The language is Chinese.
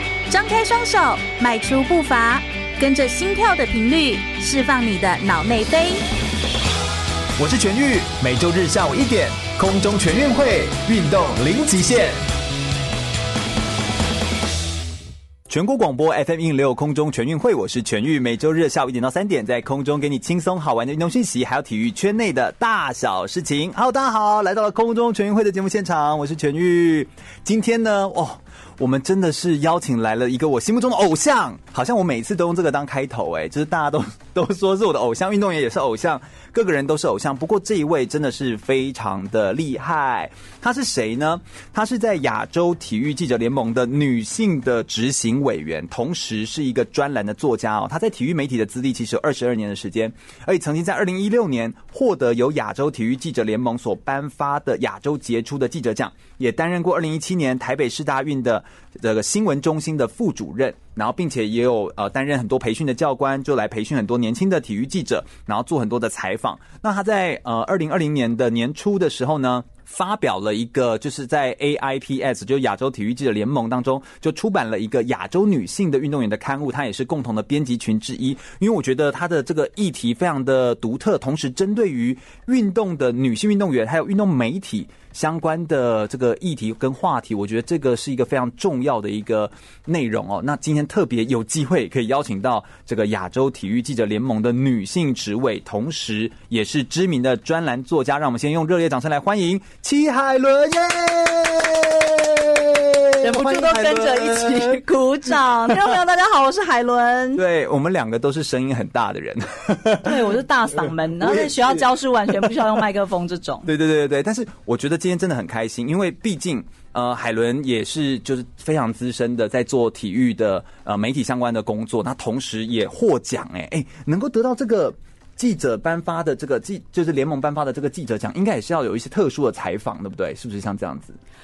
张开双手，迈出步伐，跟着心跳的频率，释放你的脑内啡。我是全玉，每周日下午一点，空中全运会，运动零极限。全国广播 FM 一六空中全运会，我是全玉，每周日下午一点到三点，在空中给你轻松好玩的运动讯息，还有体育圈内的大小事情。Hello，大家好，来到了空中全运会的节目现场，我是全玉。今天呢，哦。我们真的是邀请来了一个我心目中的偶像，好像我每次都用这个当开头，哎，就是大家都 都说是我的偶像，运动员也是偶像，各个人都是偶像。不过这一位真的是非常的厉害，他是谁呢？他是在亚洲体育记者联盟的女性的执行委员，同时是一个专栏的作家哦。他在体育媒体的资历其实有二十二年的时间，而且曾经在二零一六年获得由亚洲体育记者联盟所颁发的亚洲杰出的记者奖，也担任过二零一七年台北市大运的。这个新闻中心的副主任，然后并且也有呃担任很多培训的教官，就来培训很多年轻的体育记者，然后做很多的采访。那他在呃二零二零年的年初的时候呢，发表了一个就是在 AIPS 就亚洲体育记者联盟当中就出版了一个亚洲女性的运动员的刊物，他也是共同的编辑群之一。因为我觉得他的这个议题非常的独特，同时针对于运动的女性运动员还有运动媒体。相关的这个议题跟话题，我觉得这个是一个非常重要的一个内容哦。那今天特别有机会可以邀请到这个亚洲体育记者联盟的女性职位，同时也是知名的专栏作家，让我们先用热烈掌声来欢迎戚海伦耶！忍不住都跟着一起鼓掌。听众朋友，大家好，我是海伦。对，我们两个都是声音很大的人。对，我是大嗓门，然后在学校教书完全不需要用麦克风这种。对对对对对，但是我觉得今天真的很开心，因为毕竟呃，海伦也是就是非常资深的在做体育的呃媒体相关的工作，那同时也获奖哎哎，能够得到这个。记者颁发的这个记，就是联盟颁发的这个记者奖，应该也是要有一些特殊的采访，对不对？是不是像这样子？